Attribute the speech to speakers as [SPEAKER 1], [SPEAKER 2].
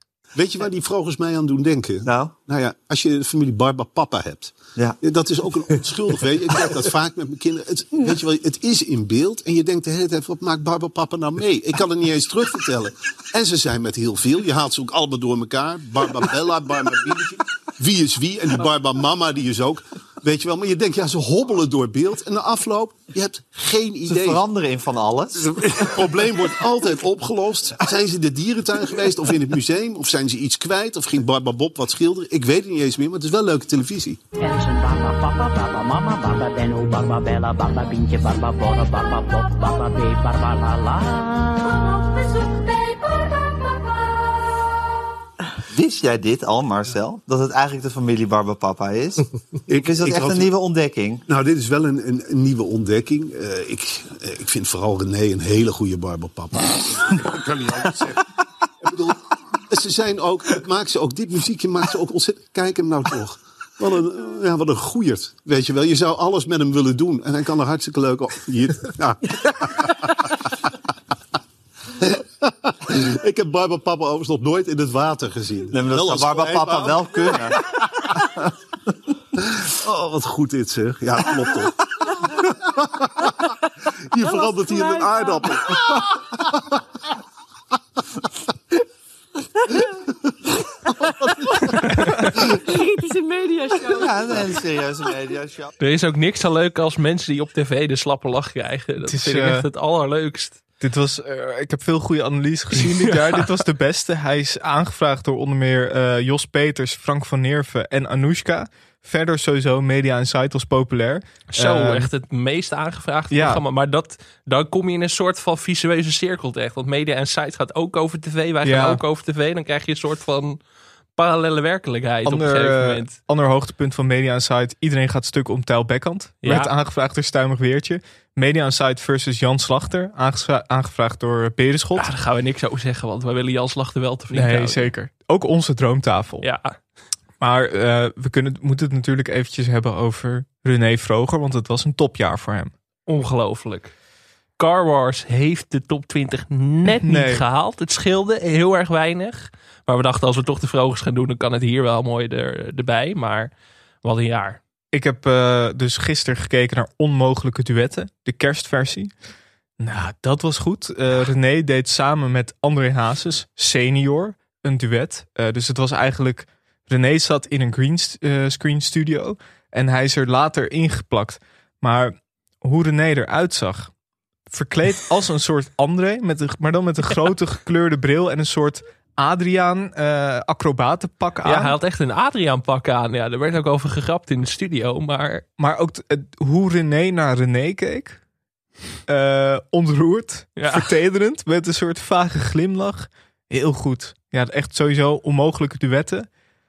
[SPEAKER 1] Weet je waar die vogels mij aan doen denken?
[SPEAKER 2] Nou?
[SPEAKER 1] Nou ja, als je de familie Barba Papa hebt.
[SPEAKER 2] Ja.
[SPEAKER 1] Dat is ook een onschuldig, weet je. Ik heb dat vaak met mijn kinderen. Het, weet je wel, het is in beeld. En je denkt de hele tijd, wat maakt Barba Papa nou mee? Ik kan het niet eens terugvertellen. En ze zijn met heel veel. Je haalt ze ook allemaal door elkaar. Barba Bella, Barba Bieltje. Wie is wie? En die Barba Mama, die is ook. Weet je wel, maar je denkt, ja, ze hobbelen door beeld. En de afloop, je hebt geen
[SPEAKER 2] Ze
[SPEAKER 1] idee.
[SPEAKER 2] veranderen in van alles.
[SPEAKER 1] Het probleem wordt altijd opgelost. Zijn ze in de dierentuin geweest of in het museum? Of zijn ze iets kwijt? Of ging Barba Bob wat schilderen? Ik weet het niet eens meer, maar het is wel leuke televisie.
[SPEAKER 3] Er is een barba papa, barba mama, barba Benno, barba Bella, barba Bientje, barba Borre, barba Bob, barba B, barba la
[SPEAKER 2] Wist jij dit al, Marcel? Dat het eigenlijk de familie Barbapapa is?
[SPEAKER 1] Ik,
[SPEAKER 2] is dat
[SPEAKER 1] ik
[SPEAKER 2] echt
[SPEAKER 1] had-
[SPEAKER 2] een nieuwe ontdekking?
[SPEAKER 1] Nou, dit is wel een, een, een nieuwe ontdekking. Eh, ik, eh, ik vind vooral René een hele goede barbapapa. Ik kan niet anders zeggen. Ik bedoel, ze zijn ook, het maakt ze ook, dit muziekje maakt ze ook ontzettend. Kijk hem nou toch. Wat een, ja, wat een goeierd. Weet je wel, je zou alles met hem willen doen. En hij kan er hartstikke leuk op. Hier, ja. Ik heb Barbapapa overigens nog nooit in het water gezien.
[SPEAKER 2] Nee, maar dat
[SPEAKER 1] Wel
[SPEAKER 2] zou Barbapapa wel kunnen.
[SPEAKER 1] Oh, wat goed dit zeg. Ja, klopt toch. Hier verandert hij in een aardappel.
[SPEAKER 4] mediashow.
[SPEAKER 2] Ja, een hele serieuze mediashow.
[SPEAKER 5] Er is ook niks zo leuk als mensen die op tv de slappe lach krijgen. Dat
[SPEAKER 6] is,
[SPEAKER 5] vind ik
[SPEAKER 6] eh,
[SPEAKER 5] echt het allerleukst.
[SPEAKER 6] Dit was, eh, ik heb veel goede analyses gezien dit jaar. Dit was de beste. Hij is aangevraagd door onder meer eh, Jos Peters, Frank van Neerven en Anoushka. Verder sowieso Media Insight was populair.
[SPEAKER 5] Zo,
[SPEAKER 6] Eh,
[SPEAKER 5] echt het meest aangevraagde
[SPEAKER 6] ja.
[SPEAKER 5] programma. Maar dat, dan kom je in een soort van visueuze cirkel terecht. Want Media en Site gaat ook over tv. Wij
[SPEAKER 6] Ja.
[SPEAKER 5] gaan ook over tv. Dan krijg je een soort van parallele werkelijkheid op een
[SPEAKER 6] Ander,
[SPEAKER 5] gegeven
[SPEAKER 6] eh,
[SPEAKER 5] moment.
[SPEAKER 6] ander hoogtepunt van Media Insight. Iedereen gaat stuk om Tijl Bekkant.
[SPEAKER 5] Ja.
[SPEAKER 6] Werd aangevraagd door Stuimig Weertje. Media Insight versus Jan Slachter. Aangevra- aangevraagd door Berenschot.
[SPEAKER 5] Ja, daar gaan we niks over zeggen. Want wij willen Jan Slachter wel te vriend
[SPEAKER 6] nee,
[SPEAKER 5] houden.
[SPEAKER 6] zeker. Ook onze droomtafel.
[SPEAKER 5] Ja,
[SPEAKER 6] Maar eh, we kunnen, moeten het natuurlijk eventjes hebben over René Vroger. Want het was een topjaar voor hem.
[SPEAKER 5] ongelooflijk. Car Wars heeft de top 20 net
[SPEAKER 6] Nee.
[SPEAKER 5] niet gehaald. Het scheelde heel erg weinig. Maar we dachten, als we toch de vrogers gaan doen, dan kan het hier wel mooi er, erbij. Maar wat een jaar.
[SPEAKER 6] Ik heb eh, dus gisteren gekeken naar Onmogelijke Duetten. De kerstversie. Nou, dat was goed. Eh, René deed samen met André Hazes, senior, een duet. Eh, dus het was eigenlijk... René zat in een green screen studio. En hij is er later ingeplakt. Maar hoe René eruit zag... Verkleed als een soort André, met een, maar dan met een grote gekleurde bril en een soort Adriaan eh acrobatenpak aan.
[SPEAKER 5] Ja, hij had echt een Adriaan pak aan. Ja, er werd ook over gegrapt in de studio. Maar
[SPEAKER 6] Maar ook hoe René naar René keek. Eh, ontroerd,
[SPEAKER 5] Ja.
[SPEAKER 6] vertederend, met een soort vage glimlach. Heel goed. Ja, echt sowieso onmogelijke duetten.